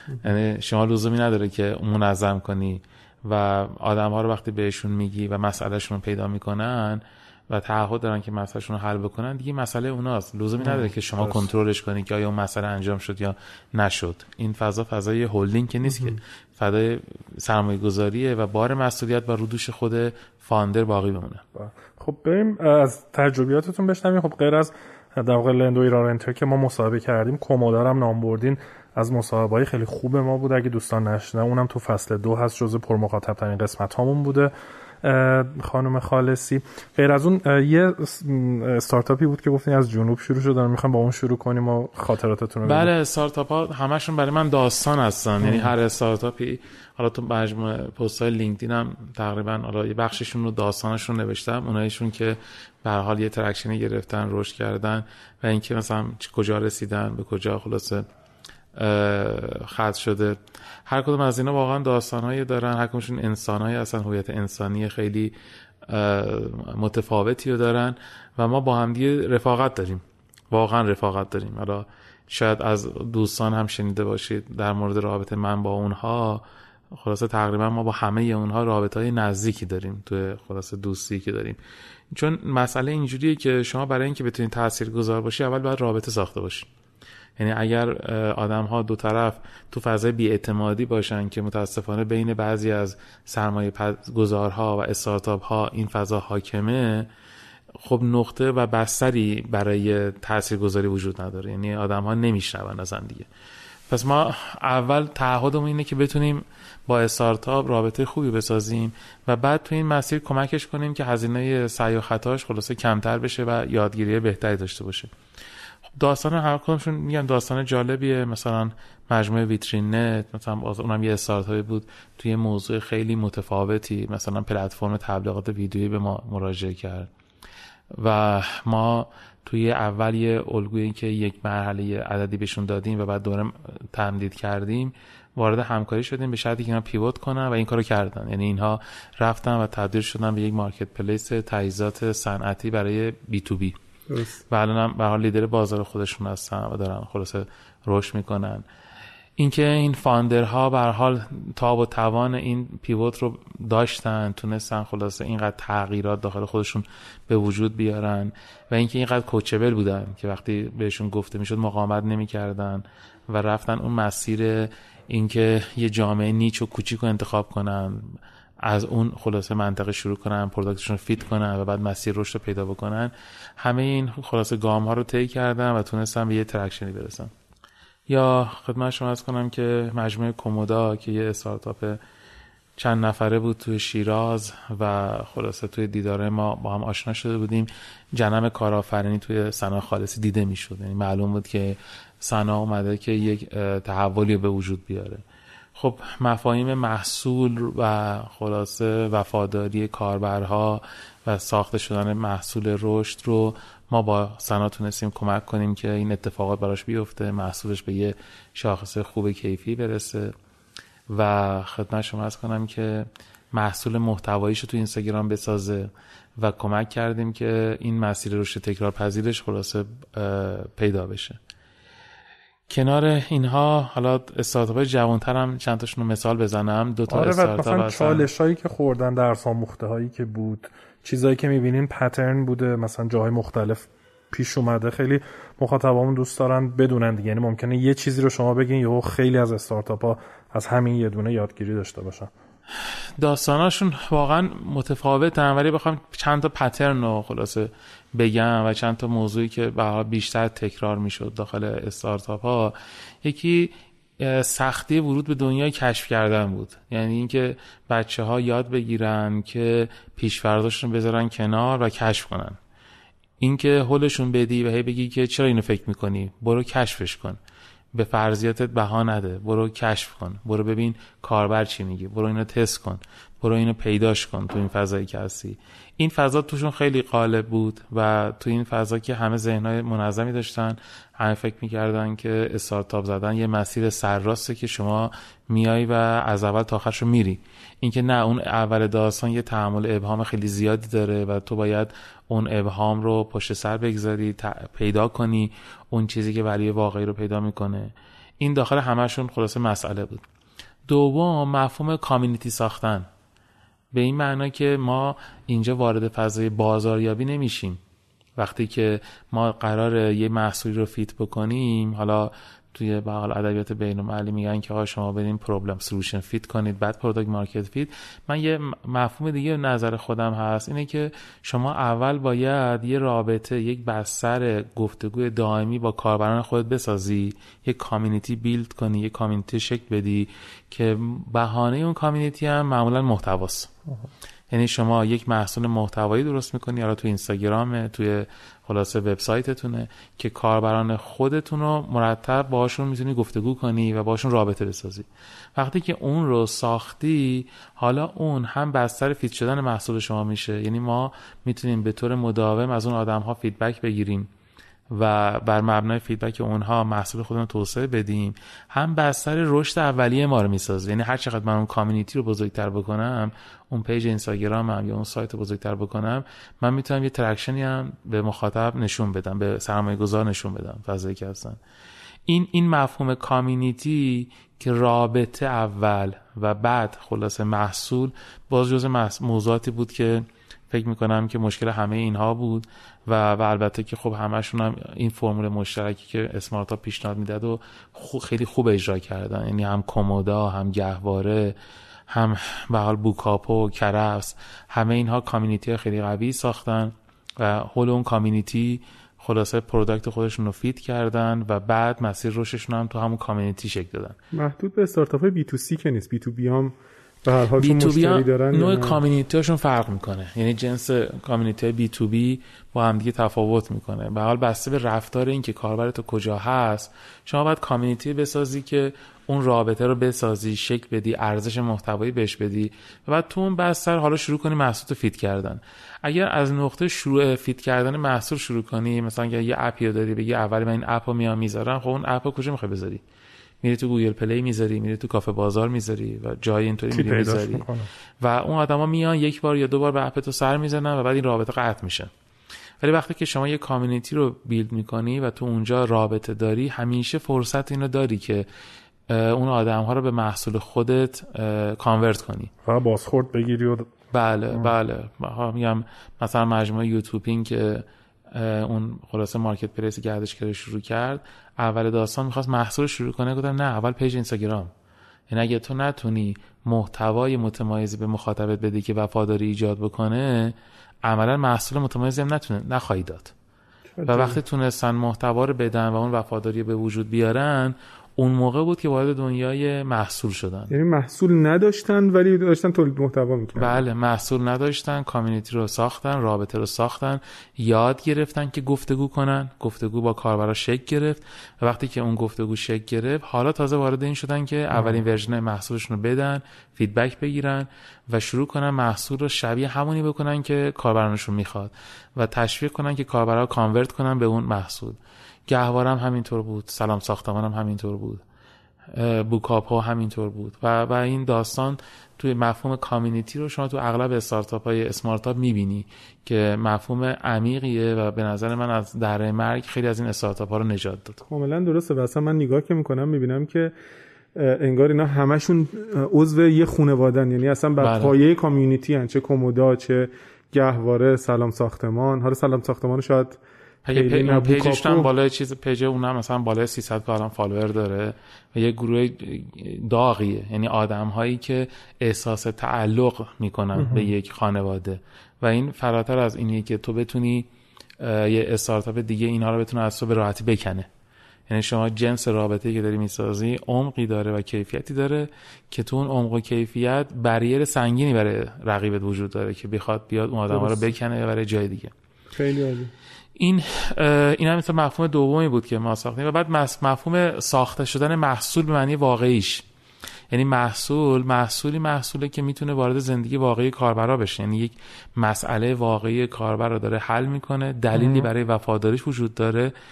یعنی شما لزومی نداره که منظم کنی و آدم ها رو وقتی بهشون میگی و مسئلهشون رو پیدا می‌کنن و تعهد دارن که مسئلهشون رو حل بکنن دیگه مسئله اوناست. لزومی نداره که شما کنترلش کنی که آیا اون مسئله انجام شد یا نشد. این فضا فضای هولدینگ که نیست که. فضای سرمایه گذاریه و بار مسئولیت و رودوش خود فاندر باقی بمونه. خب بریم از تجربیاتتون بشنویم. خب غیر از در واقع لندو ایرارنتر که ما مصاحبه کردیم کومودار هم نام بردین. از مصاحبه خیلی خوب ما بود. اگه دوستان نشنه اونم تو فصل دو هست جزء پرمخاطب ترین قسمت هامون بوده. خانم خالصی. غیر از اون یه استارتاپی بود که گفتین از جنوب شروع شد می‌خوام با اون شروع کنیم و خاطراتتون رو بله استارتاپ ها همشون برای من داستان هستن. یعنی هر استارتاپی حالا تو مجموعه پست های لینکدین هم تقریبا حالا یه بخششون رو داستانشون نوشتم. اونایشون که به حال یه ترکشنی گرفتن رشد کردن و اینکه مثلا کجا رسیدن به کجا خلاصه خط شده. هر کدوم از اینا واقعا داستانهایی دارن. هر کدومشون انسانهایی هستن. هویت انسانی خیلی متفاوتی رو دارن و ما با همدیگه رفاقت داریم. واقعا رفاقت داریم. حالا شاید از دوستان هم شنیده باشید در مورد رابطه من با اونها. خلاصه تقریبا ما با همه اونها رابطه های نزدیکی داریم تو خلاصه دوستی که داریم. چون مسئله اینجوریه که شما برای اینکه بتونید تاثیر گذار باشی اول باید رابطه ساخته باشی. یعنی اگر آدم ها دو طرف تو فضای بیاعتمادی باشن که متاسفانه بین بعضی از سرمایه گذارها و استارتاپ ها این فضا حاکمه خب نقطه و بستری برای تاثیرگذاری وجود نداره. یعنی آدم ها نمیشنون از دیگه. پس ما اول تعهدمون اینه که بتونیم با استارتاپ رابطه خوبی بسازیم و بعد تو این مسیر کمکش کنیم که هزینه سعی و خطاش خلاصه کمتر بشه و یادگیری بهتری داشته باشه. داستان هر کدومشون میگم داستان جالبیه. مثلا مجموعه ویترین نت مثلا اونم یه استارتاپی بود. توی موضوع خیلی متفاوتی مثلا پلتفرم تبلیغات ویدیویی به ما مراجعه کرد. و ما توی اول یه الگویی که یک مرحله عددی بهشون دادیم و بعد دوره تمدید کردیم وارد همکاری شدیم به شرطی که اینا پیوت کنن و این کارو کردن. یعنی اینها رفتن و تبدیل شدن به یک مارکت پلیس تجهیزات صنعتی برای بی تو بی. و الان هم به حال لیدر بازار خودشون هستن و دارن خلاصه رشد می‌کنن. اینکه این فاندرها به حال تاب و توان این پیوت رو داشتن تونستن خلاصه اینقدر تغییرات داخل خودشون به وجود بیارن و اینکه اینقدر کوچبل بودن که وقتی بهشون گفته می‌شد مقاومت نمی‌کردن و رفتن اون مسیر اینکه یه جامعه نیچ و کوچیک رو انتخاب کنن. از اون خلاصه منطقه شروع کنن پروداکتشون رو فیت کنن و بعد مسیر رشد رو پیدا بکنن. همه این خلاصه گام ها رو طی کردن و تونستن به یه ترکشنی برسن یا خدمت شما از کنم که مجموعه کومودا که یه استارتاپ چند نفره بود توی شیراز و خلاصه توی دیداره ما با هم آشنا شده بودیم. جنم کارآفرینی توی سنا خالصی دیده می‌شد. یعنی معلوم بود که سنا اومده که یک تحولی به وجود بیاره. خب مفاهیم محصول و خلاصه وفاداری کاربرها و ساخته شدن محصول رشد رو ما با سنا تونستیم کمک کنیم که این اتفاقات براش بیفته محصولش به یه شاخص خوب کیفی برسه. و خدمت شما از کنم که محصول محتواییش رو تو اینستاگرام بسازه و کمک کردیم که این مسیر رشد تکرار پذیرش خلاصه پیدا بشه. کنار اینها حالا استارتاپ های جوانتر هم چند تاشون مثال بزنم. دو تا آره استارتاپ مثلا چالش هایی که خوردن در آموخته هایی که بود چیزایی که می‌بینین پترن بوده مثلا جاهای مختلف پیش اومده. خیلی مخاطبامون دوست دارن بدونن دیگه. یعنی ممکنه یه چیزی رو شما بگین یا خیلی از استارتاپ ها از همین یه دونه یادگیری داشته باشن. داستاناشون واقعا متفاوتن ولی بخوام چند تا پترن رو خلاصه بگم و چند تا موضوعی که به بیشتر تکرار می‌شد داخل استارتاپ ها. یکی سختی ورود به دنیای کشف کردن بود. یعنی اینکه بچه ها یاد بگیرن که پیشفرداشون بذارن کنار و کشف کنن. اینکه حلشون بدی و هی بگی که چرا اینو فکر می‌کنی؟ برو کشفش کن. به فرضیاتت بها نده. برو کشف کن. برو ببین کاربر چی میگه برو اینو تست کن. برو اینو پیداش کن تو این فضایی که هستی. این فضا توشون خیلی قالب بود و تو این فضا که همه ذهنهای منظمی داشتن همه فکر می‌کردن که استارتاپ زدن یه مسیر سرراسته که شما میای و از اول تا آخرشو میری. اینکه نه اون اول داستان یه تحمل ابهام خیلی زیادی داره و تو باید اون ابهام رو پشت سر بگذاری پیدا کنی. اون چیزی که ولی واقعی رو پیدا می‌کنه. این داخل همشون خلاصه مسئله بود. دوم مفهوم کامیونیتی ساختن. به این معنا که ما اینجا وارد فضای بازاریابی نمیشیم. وقتی که ما قرار یه محصولی رو فیت بکنیم حالا توی به حال ادبیات بین‌المللی میگن که ها شما برین پروبلم سولوشن فیت کنید بعد پروداکت مارکت فیت من یه مفهوم دیگه نظر خودم هست اینه که شما اول باید یه رابطه یک بستر گفتگوی دائمی با کاربران خودت بسازی یک کامیونیتی بیلد کنی یک کامیونیتی شکل بدی که بهانه اون کامیونیتی هم معمولا محتواست. یعنی شما یک محصول محتوایی درست می‌کنی حالا تو اینستاگرام توی خلاصه وبسایتتونه که کاربران خودتون رو مرتب باشون می‌تونی گفتگو کنی و باشون رابطه بسازی. وقتی که اون رو ساختی حالا اون هم بستر فیت شدن محصول شما میشه. یعنی ما می‌تونیم به طور مداوم از اون آدم ها فیدبک بگیریم. و بر مبنای فیدبک اونها محصول خودمون توسعه بدیم. هم بستر رشد اولیه ما رو می‌سازه. یعنی هر چقدر من اون کامیونیتی رو بزرگتر بکنم اون پیج اینستاگرام هم یا اون سایت رو بزرگتر بکنم من می‌تونم یه ترکشنی هم به مخاطب نشون بدم به سرمایه گذار نشون بدم. فضایی که هستن. این این مفهوم کامیونیتی که رابطه اول و بعد خلاصه محصول باز جز موضوعاتی بود که فکر می‌کنم که مشکل همه اینها بود. و, و البته که خب همشون هم این فرمول مشترکی که اسمارت ها پیشنهاد می‌داد و خیلی خوب اجرا کردن. یعنی هم کمودا هم گهواره هم به حال بوکاپو کرفس همه اینها کامیونیتی خیلی قوی ساختن و حول اون کامیونیتی خلاصه پروداکت خودشون رو فیت کردن و بعد مسیر رشدشون هم تو همون کامیونیتی شکل دادن. محدود به استارتاپ بی تو سی که نیست. بی تو بی هم به هر حال بی تو بی دارن نوع کامیونیتیشون فرق می‌کنه. یعنی جنس کامیونیتی بی تو بی با هم دیگه تفاوت می‌کنه. به حال بسته به رفتار این که کاربر تو کجا هست شما باید کامیونیتی بسازی که اون رابطه رو بسازی شکل بدی ارزش محتوایی بهش بدی و بعد تو اون بستر حالا شروع کنی محصول فیت کردن. اگر از نقطه شروع فیت کردن محصول شروع کنی مثلا اگر یه اپی داری بگی اول من این اپ رو میام می‌ذارم خب اون اپ رو کجا می‌خوای بذاری؟ میری تو گوگل پلی می‌ذاری میری تو کافه بازار می‌ذاری و جای اینطوری میری می‌ذاری. و اون آدما میان یک بار یا دو بار به اپ تو سر می‌زنن و بعد این رابطه قطع میشه ولی وقتی که شما یه کامیونیتی رو بیلد می‌کنی و تو اونجا رابطه داری همیشه فرصت اینو داری که اون آدم ها رو به محصول خودت کانورت کنی. و بازخورد بگیری و بله بله. میگم مثلا مجموعه یوتیوبینگ که اون خلاصه مارکت پلیس گردشگری شروع کرد. اول داستان می‌خواست محصول شروع کنه گفتم نه اول پیج اینستاگرام. یعنی اگه تو نتونی محتوای متمایزی به مخاطبت بدی که وفاداری ایجاد بکنه عملا محصول متمایزی هم نتونه نخواهی داد. و وقتی تونستن محتوا رو بدن و اون وفاداری به وجود بیارن اون موقع بود که وارد دنیای محصول شدن. یعنی محصول نداشتن ولی داشتن تولید محتوا می‌کردن. بله محصول نداشتن کامیونیتی رو ساختن رابطه رو ساختن یاد گرفتن که گفتگو کنن. گفتگو با کاربرا شکل گرفت. و وقتی که اون گفتگو شکل گرفت حالا تازه وارد این شدن که اولین ورژن محصولشون رو بدن فیدبک بگیرن و شروع کنن محصول رو شبیه همونی بکنن که کاربرانشون می‌خواد و تشویق کنن که کاربرا کانورت کنن به اون محصول. گهوارم همینطور بود سلام ساختمانم همینطور بود بوکاپو همینطور بود و و این داستان توی مفهوم کامیونیتی رو شما تو اغلب استارتاپ های اسمارتاپ می‌بینی که مفهوم عمیقیه و به نظر من از دره مرگ خیلی از این استارتاپ ها رو نجات داد کاملا درسته و اصلا من نگاه که می‌کنم می‌بینم که انگار اینا همشون عضو یه خانوادن یعنی اصلا بر بله. پایه کامیونیتی هن چه کمودا چه گهواره سلام ساختمان حالا سلام ساختمان شاید پیج پیجش هم بالای چیز پیج اونم مثلا بالای 300 که الان فالوور داره و یه گروه داغیه. یعنی آدم هایی که احساس تعلق می‌کنن به یک خانواده. و این فراتر از اینیه که تو بتونی یه استارتاپ دیگه اینا رو بتونه از تو به راحتی بکنه. یعنی شما جنس رابطه که داری می‌سازی عمقی داره و کیفیتی داره که تو اون عمق و کیفیت بریر سنگینی برای رقیبت وجود داره که بخواد بیاد اون آدم رو بکنه برای جای دیگه. خیلی عالی. این این هم مثل مفهوم دومی بود که ما ساختیم و بعد مفهوم ساخته شدن محصول به معنی واقعیش. یعنی محصول محصولی محصوله که می‌تونه وارد زندگی واقعی کاربرا بشه. یعنی یک مسئله واقعی کاربر رو داره حل می‌کنه دلیلی برای وفاداریش وجود داره